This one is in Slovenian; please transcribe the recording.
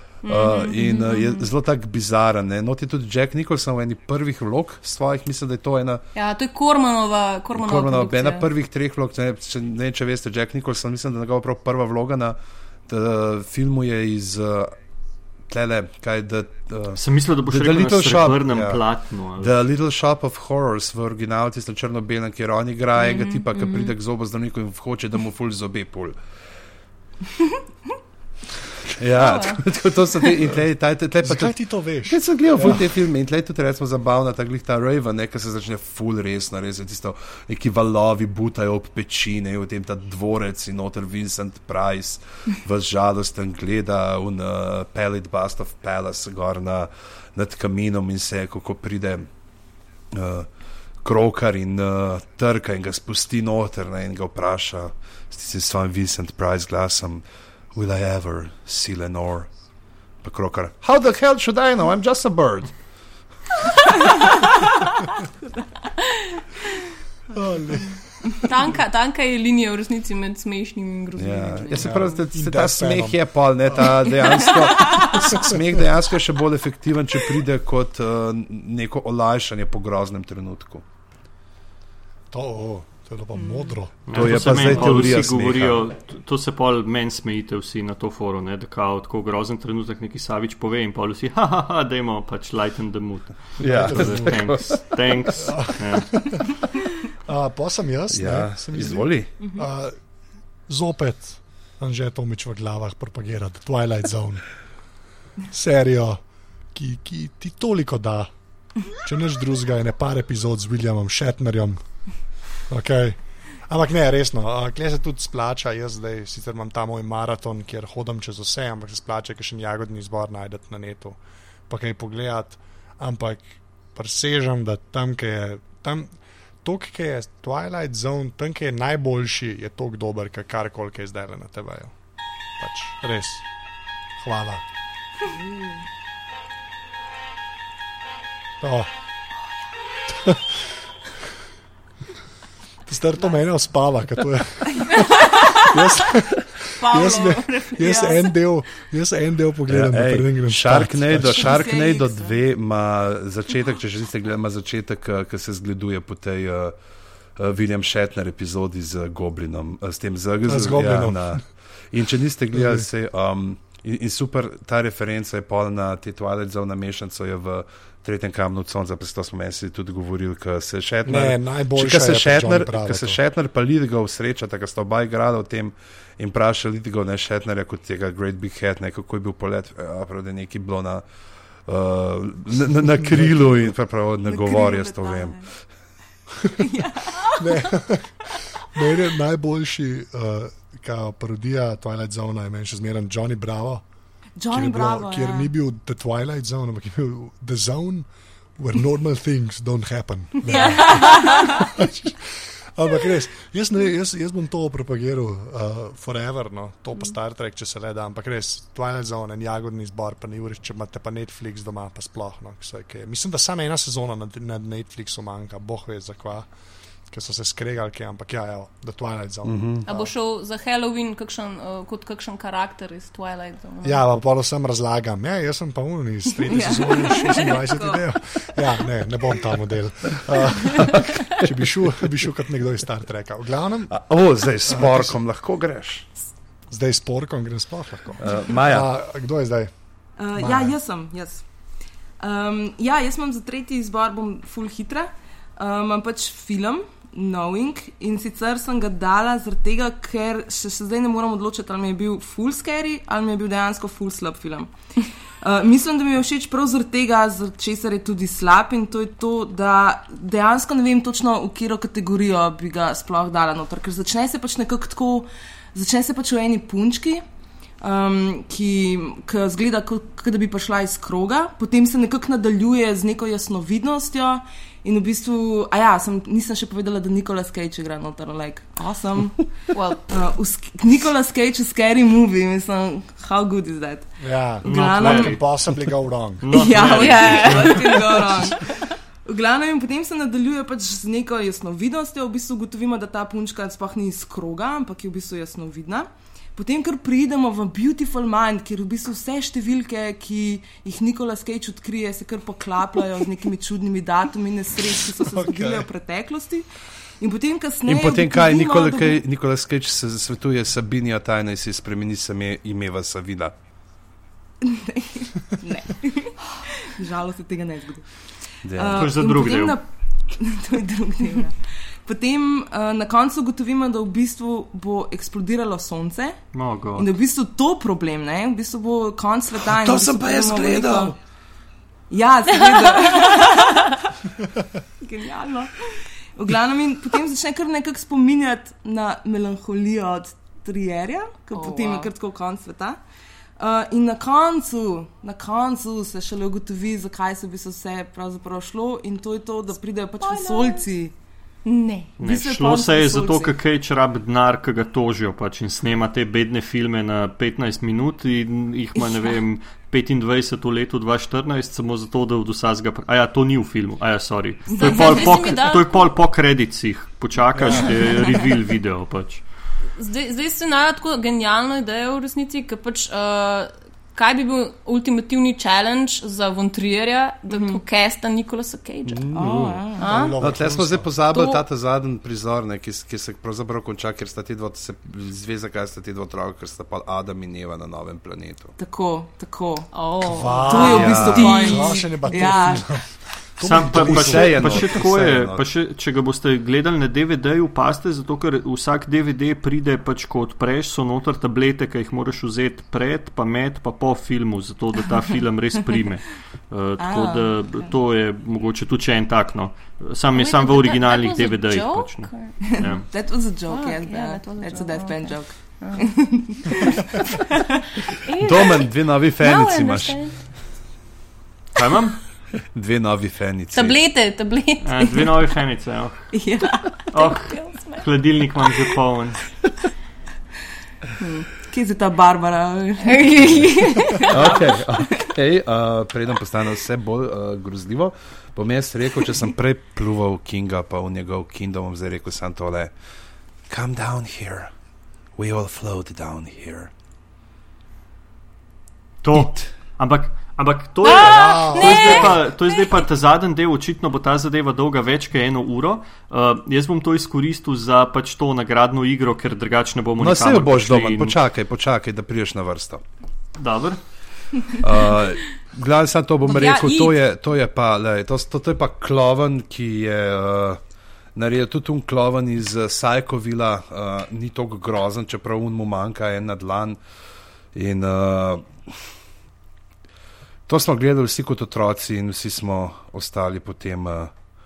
in uh, je zelo tak bizaren. ne. Not je tudi Jack Nicholson v eni prvih vlog svojih, mislim, da je to ena, Ja, to je Kormanova, Kormanova. Kormanova, ena prvih treh vlog. Ne, če, ne, vem, če veste, Jack Nicholson, mislim, da je njegova prav prva vloga na uh, filmu je iz uh, tlele, kaj da. Uh, Sem mislil, da boš The- The rekel na Little Shop, srebrnem ja. platnu. ali- The Little Shop of Horrors v originalu, tisto črno-belem, kjer on igra enega tipa, ki pride k zobozdravniku in hoče, da mu ful zobe pul. Ja, tako, tako to so te, in tle, tle, tle, tle pa Zakaj ti to veš? Jaz sem gledal ja. te filme in tle tudi recimo zabavna ta glih ta Raven, ne, ki se začne ful resno, res je tisto, neki valovi butajo ob pečine, v tem ta dvorec in noter Vincent Price v žalosten gleda v uh, Pellet Bust of Palace gor na, nad kaminom in se kako pride uh, krokar in uh, trka in ga spusti noter ne, in ga vpraša s tistim svojim Vincent Price glasom, will I ever see Lenore? Pa krokar, how the hell should I know, I'm just a bird. Oh. Tanka, tanka je linija v resnici med smešnim in groznim. Ja, ja, se pravi, da se ta smeh je pol, ne, ta dejansko, smeh dejansko je še bolj efektiven, če pride kot uh, neko olajšanje po groznem trenutku. To, o, to je bilo pa modro. To je se pa zdaj teorija govorijo, to- To se pol meni smejite vsi na to forum, ne, da kao tako grozen trenutek neki Savič pove in pol vsi, haha, dajmo pač lighten the mood. Ja, da, Thanks, thanks. Ja. Uh, pa sem jaz, ja ne, se mi zdi. izvoli. Uh, zopet Anže Tomič v glavah propagira The Twilight Zone. Serijo, ki, ki ti toliko da, če neč drugega, je ne par epizod z Williamom Shatnerjem. Okay. Ampak ne, resno, kle se tudi splača. Jaz zdaj sicer imam ta moj maraton, kjer hodim čez vse, ampak se splača, ker še en jagodni izbor najdete na netu, pa kaj pogledati. Ampak presežem, da tam, kjer je tam. To, ki je Twilight Zone, tam, ki je najboljši, je tako dober, kot karkoli, ki je zdaj le na TV-ju. Pač res. Hvala. To. Star to mene uspava, ker to je. jaz, jaz, ne, jaz, ja. en del, jaz en del pogledam, Ja, ej, preden grem Sharknado. Sharknado Vse 2 ima začetek, če že niste gledali, ima začetek, ki se zgleduje po tej uh, William Shatner epizodi z Goblinom, s tem z, A, z Goblinom. Ja, na, in če niste gledali, se. Um, In, in super, ta referenca je pol na te Twilight Zone mešanico je v tretjem kamnu Conza, pa to smo meni tudi govorili, ker se Shatner. Ne, Če se Bravo ko se. Shatner pa Lidgov srečata, ker sta oba igrala v tem in vpraša Lidgov, ne Shatnerja kot tega Great Big Head, ne kako je bil polet, ja, prav, da je nekaj bilo na, uh, na, na, na krilu in prav ne govori, jaz to vem. Meni je najboljši, uh, kao parodija Twilight Zone, je meni še zmeraj Johnny Bravo. kjer, Johnny je bilo, Bravo. kjer ja. ni bil The Twilight Zone, ampak je bil The Zone where normal things don't happen. Ne. ampak res, jaz, ne, jaz, jaz bom to propagiral uh, forever, no. to pa Star Trek, če se le da, ampak res Twilight Zone, en jagodni zbor, pa ni uriš, če imate pa Netflix doma, pa sploh. No, saj, kaj, mislim, da samo ena sezona na, na Netflixu manjka, boh ve zakva. Ker so se skregali, kaj, ampak ja, evo, The Twilight Zone. Mm -hmm. A bo šel za Halloween kakšen, uh, kot kakšen karakter iz Twilight Zone? Ja, pa polo sem razlagam. Ja, jaz sem pa unij, iz 30 sezone, 26 idej. Ja, ne, ne bom ta model. Uh, če bi šel, bi šel kot nekdo iz Star Treka. V glavnem, A, o, zdaj s porkom lahko greš. zdaj s porkom grem sploh lahko. Uh, Maja, A, kdo je zdaj? Uh, Maja. ja, jaz sem. Jaz. Um, ja, jaz imam za tretji izbor, bom full hitra. Um, imam pač film. Knowing in sicer sem ga dala zaradi tega, ker še, še zdaj ne moram odločiti, ali mi je bil full scary ali mi je bil dejansko full slab film. Uh, mislim, da mi je všeč prav zaradi tega, zaradi česar je tudi slab in to je to, da dejansko ne vem točno, v katero kategorijo bi ga sploh dala noter, ker začne se pač nekako tako, začne se pač v eni punčki, um, ki, ki zgleda, kot da bi prišla iz kroga, potem se nekako nadaljuje z neko jasnovidnostjo. In v bistvu, a ja, sem, nisem še povedala, da Nikolas Cage igra noter, like, awesome. Well, Uh, Nikolas Cage v Scary Movie, mislim, how good is that? Ja, glavnem- not can possibly go wrong. Ja, ja, what can go wrong? V glavnem, in potem se nadaljuje pač z neko jasnovidnostjo, v bistvu ugotovimo, da ta punčka sploh ni iz kroga, ampak je v bistvu jasnovidna. Potem, ker pridemo v Beautiful Mind, kjer v bistvu vse številke, ki jih Nikolas Cage odkrije, se kar poklapljajo z nekimi čudnimi datumi nesreč, ki so se zgodile v preteklosti. In potem, kasneje, in potem kaj, Nikola, da kaj Nikolas Cage se svetuje Sabinija tajna in si spremeni same ime v Savila. Ne. Žalost se tega ne zgodi. Ja. To je za drug del. Na, to je drug del. Ja. Potem uh, na koncu ugotovimo, da v bistvu bo eksplodiralo sonce Oh, God. in da je v bistvu to problem, ne? v bistvu bo konc sveta. To v bistvu sem pa jaz gledal. Ja, seveda. Genialno. V glavnem, in potem začne kar nekako spominjati na melanholijo od Trierja, ki Oh, potem wow. je kar tako konc sveta. Uh, in na koncu, na koncu se šele ugotovi, zakaj se bi se vse pravzaprav šlo, in to je to, da pridejo pač vesolci Ne. Ne, šlo se je zato, ker Cage rab denar, ki ga tožijo pač in snema te bedne filme na 15 minut in jih ima, ne Ja. vem, 25 v letu 2014, samo zato, da od vsega. A ja, to ni v filmu, a ja, sorry. To je pol po, da- to je pol po kredicih, počakaš, ja. je reveal video pač. Zdaj, zdaj se naja tako genialna ideja v resnici, ker pač. Uh, Kaj bi bil ultimativni challenge za Vontrierja, da mm -hmm. pokesta Nikolasa Cagea? Mm. Oh, No, tle smo zdaj pozabili To- ta zadnji prizor, ne, ki, ki se pravzaprav konča, ker sta ti dva, se zve, zakaj sta ti dva otroka, ker sta pa Adam in Eva na novem planetu. Tako, tako. Oh. To je v bistvu Ja. to Ja. To Sam pa, pa, se- vse še, je pa še tako je pa še, če ga boste gledali na DVD-ju, paste, zato ker vsak DVD pride, pač, ko odpreš, so noter tablete, ki jih moraš vzeti pred, pa med, pa po filmu, zato da ta film res prime. Uh, tako A, da to je mogoče tudi en tak. No. Sam je sam v that- originalnih a DVD-jih. joke, Pač, ne. or- ja. That was a joke, Ah, yes, yeah, yeah, that was a That's a joke, deadpan okay. joke. Domen, dve novi fenici imaš. Kaj imam? Dve novi fenici. Tablete, tablete. A, dve nove fenice. Oh. Ja. Oh, hladilnik imam že poln. Kje je ta Barbara? Okay, okay, uh, preden postane vse bolj uh, grozljivo, bom jaz rekel, če sem prej pluval Kinga, pa v njegov kingdom, bom zdaj rekel samo tole. Come down here, we all float down here. To. It. Ampak, ampak to je. Ah, To je, zdaj pa, to je zdaj pa ta zadnji del, očitno bo ta zadeva dolga več kot eno uro. Uh, jaz bom to izkoristil za pač to nagradno igro, ker drugače ne bomo No, vse nikamor boš doma, in- počakaj, počakaj, da priješ na vrsto. Dobro. Uh, Glavno, samo to bom Ja, rekel, id. to je, to je pa, lej, to, to, to je pa kloven, ki je uh, naredil tudi un kloven iz Sajkovila, uh, ni tako grozen, čeprav un mu manjka ena dlan. In, uh, to smo gledali vsi kot otroci in vsi smo ostali potem uh,